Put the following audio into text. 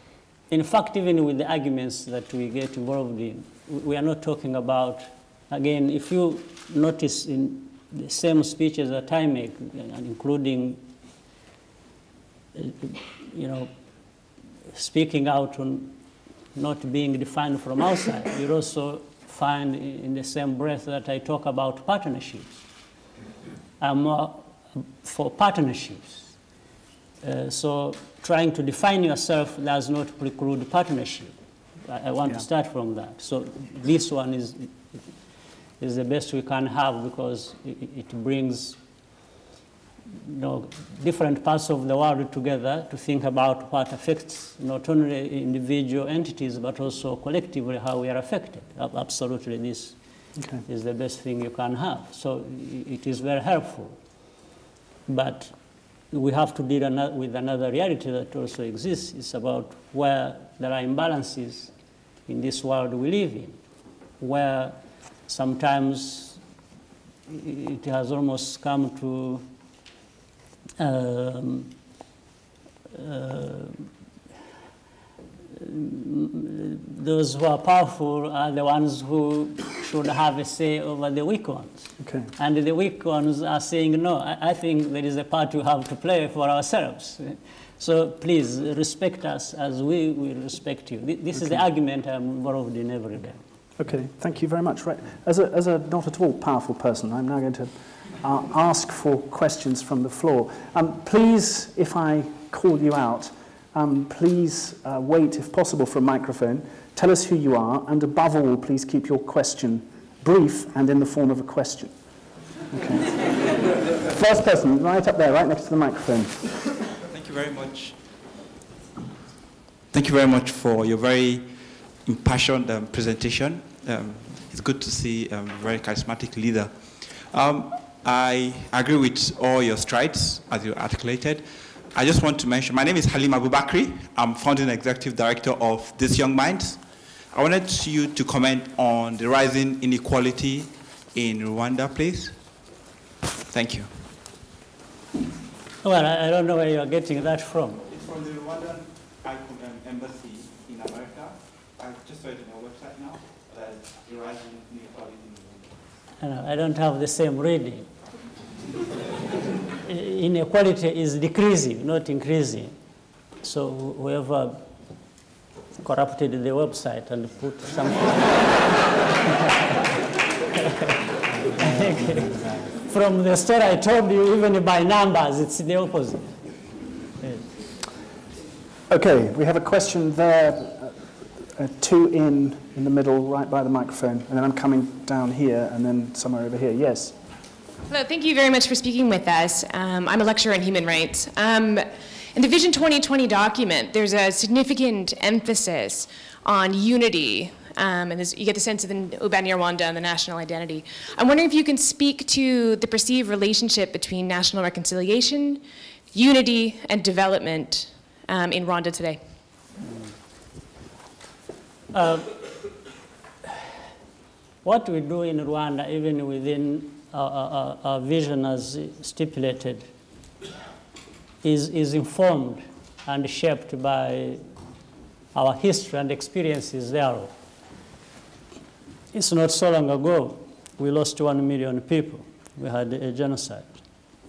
in fact, even with the arguments that we get involved in, we are not talking about, again, if you notice in the same speeches that I make, including, you know, speaking out on not being defined from outside, you also find in the same breath that I talk about partnerships. I'm uh, for partnerships. Uh, so trying to define yourself does not preclude partnership. I, I want Yeah. to start from that. So this one is, is the best we can have because it, it brings you know, different parts of the world together to think about what affects not only individual entities but also collectively how we are affected. Absolutely, this Okay. is the best thing you can have. So it is very helpful. But we have to deal with another reality that also exists. It's about where there are imbalances in this world we live in, where sometimes it has almost come to um, uh, those who are powerful are the ones who should have a say over the weak ones. Okay. And the weak ones are saying, no, I, I think there is a part we have to play for ourselves. So please respect us as we will respect you. Th- This is the argument I'm involved in every day. Okay, thank you very much. Right. As a, as a not at all powerful person, I'm now going to ask for questions from the floor. Um, please, if I call you out, um, please uh, wait, if possible, for a microphone. Tell us who you are, and above all, please keep your question brief and in the form of a question. Okay. First person, right up there, right next to the microphone. Thank you very much. Thank you very much for your very impassioned um, presentation. Um, it's good to see um, a very charismatic leader. Um, I agree with all your strides as you articulated. I just want to mention, my name is Halim Abubakri. I'm founding executive director of This Young Minds. I wanted you to comment on the rising inequality in Rwanda, please. Thank you. Well, I, I don't know where you're getting that from. It's from the Rwandan um, embassy in America. I just saw it on your website now. That the rising inequality in Rwanda. I don't have the same reading. Inequality is decreasing, not increasing. So whoever corrupted the website and put something. From the story I told you, even by numbers, it's the opposite. Okay, we have a question there, uh, two in, in the middle, right by the microphone, and then I'm coming down here, and then somewhere over here. Yes. Hello, thank you very much for speaking with us. Um, I'm a lecturer in human rights. Um, in the Vision 2020 document, there's a significant emphasis on unity Um, and you get the sense of the Rwanda and the national identity. I'm wondering if you can speak to the perceived relationship between national reconciliation, unity, and development um, in Rwanda today. What we do in Rwanda, even within our, our, vision as stipulated, is, is informed and shaped by our history and experiences thereof. It's not so long ago we lost one million people. We had a genocide.